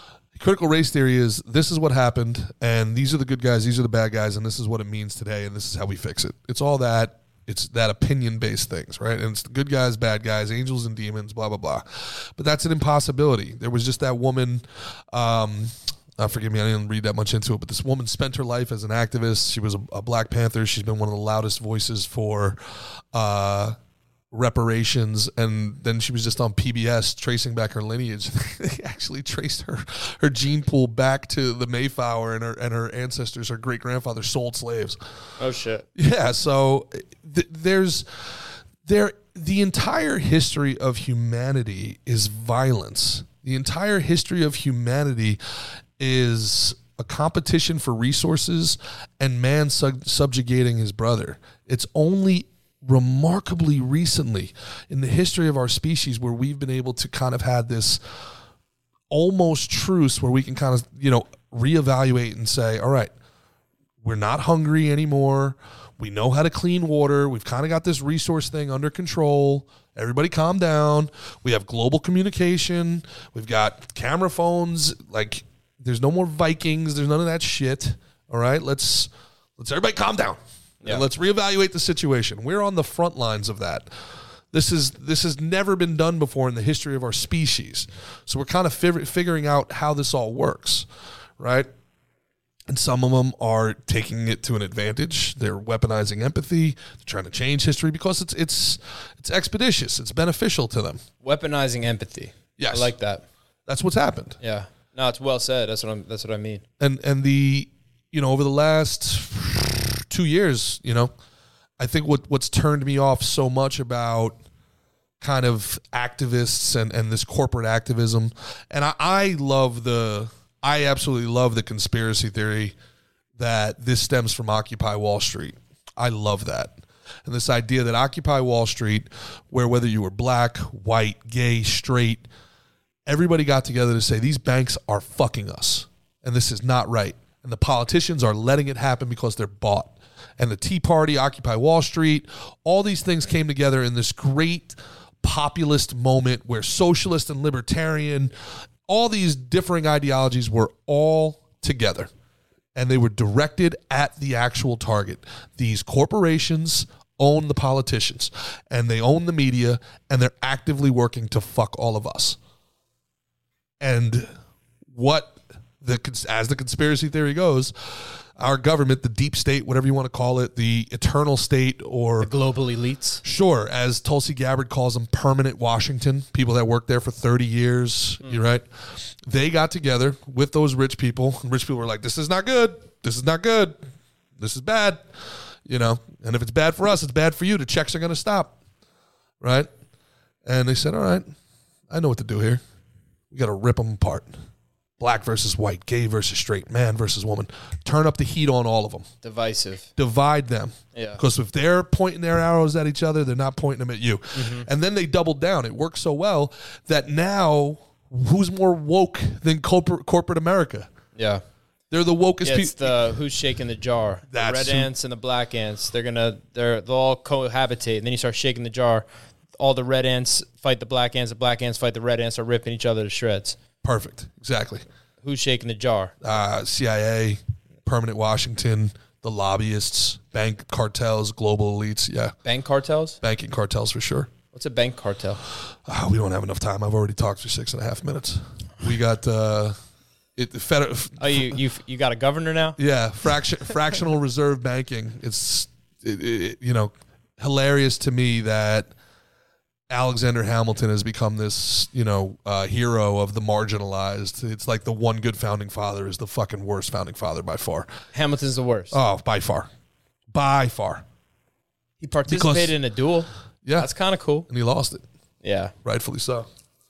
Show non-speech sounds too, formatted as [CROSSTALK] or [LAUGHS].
critical race theory is this is what happened and these are the good guys these are the bad guys and this is what it means today and this is how we fix it it's all that it's that opinion based things right and it's the good guys bad guys angels and demons blah blah blah but that's an impossibility there was just that woman um uh, forgive me, I didn't read that much into it, but this woman spent her life as an activist. She was a, a Black Panther. She's been one of the loudest voices for uh, reparations and then she was just on PBS tracing back her lineage. [LAUGHS] they actually traced her her gene pool back to the Mayflower and her and her ancestors, her great grandfather sold slaves. Oh shit! Yeah, so th- there's there the entire history of humanity is violence. The entire history of humanity is a competition for resources and man sub- subjugating his brother. It's only remarkably recently in the history of our species where we've been able to kind of had this almost truce where we can kind of, you know, reevaluate and say, all right, we're not hungry anymore. We know how to clean water. We've kind of got this resource thing under control. Everybody calm down. We have global communication. We've got camera phones. Like there's no more Vikings. There's none of that shit. All right, let's let's everybody calm down. Yeah. And let's reevaluate the situation. We're on the front lines of that. This is this has never been done before in the history of our species. So we're kind of fig- figuring out how this all works, right? And some of them are taking it to an advantage. They're weaponizing empathy. They're trying to change history because it's it's it's expeditious. It's beneficial to them. Weaponizing empathy. Yes. I like that. That's what's happened. Yeah. No, it's well said. That's what I'm. That's what I mean. And and the you know over the last two years, you know, I think what what's turned me off so much about kind of activists and and this corporate activism, and I, I love the I absolutely love the conspiracy theory that this stems from Occupy Wall Street. I love that. And this idea that Occupy Wall Street, where whether you were black, white, gay, straight, everybody got together to say these banks are fucking us and this is not right. And the politicians are letting it happen because they're bought. And the Tea Party, Occupy Wall Street, all these things came together in this great populist moment where socialist and libertarian, all these differing ideologies were all together and they were directed at the actual target. These corporations own the politicians and they own the media and they're actively working to fuck all of us. And what the cons- as the conspiracy theory goes, our government, the deep state, whatever you want to call it, the eternal state, or Global elites. Sure, as Tulsi Gabbard calls them, permanent Washington, people that worked there for 30 years, you're right. They got together with those rich people. And rich people were like, this is not good. This is not good. This is bad. You know, and if it's bad for us, it's bad for you. The checks are going to stop. Right? And they said, all right, I know what to do here. We got to rip them apart. Black versus white, gay versus straight, man versus woman. Turn up the heat on all of them Divisive. divide them. Yeah. Because if they're pointing their arrows at each other, they're not pointing them at you. Mm-hmm. And then they doubled down. It worked so well that now who's more woke than corporate, corporate America? Yeah. They're the wokest Yeah, it's people. the who's shaking the jar. The That's red who- ants and the black ants. They're gonna they're they'll all cohabitate, and then you start shaking the jar. All the red ants fight the black ants. The black ants fight the red ants. Are ripping each other to shreds. Perfect. Exactly. Who's shaking the jar? Uh, CIA, permanent Washington, the lobbyists, bank cartels, global elites. Yeah. Bank cartels. Banking cartels for sure. What's a bank cartel? Ah, we don't have enough time. I've already talked for six and a half minutes. We got uh, it, the federal. Oh, you you you got a governor now? Yeah, fraction, fractional reserve banking. It's it, it, you know hilarious to me that Alexander Hamilton has become this you know uh, hero of the marginalized. It's like the one good founding father is the fucking worst founding father by far. Hamilton's the worst. Oh, by far, by far. he participated in a duel. Yeah, That's kind of cool. and he lost it, Yeah. rightfully so.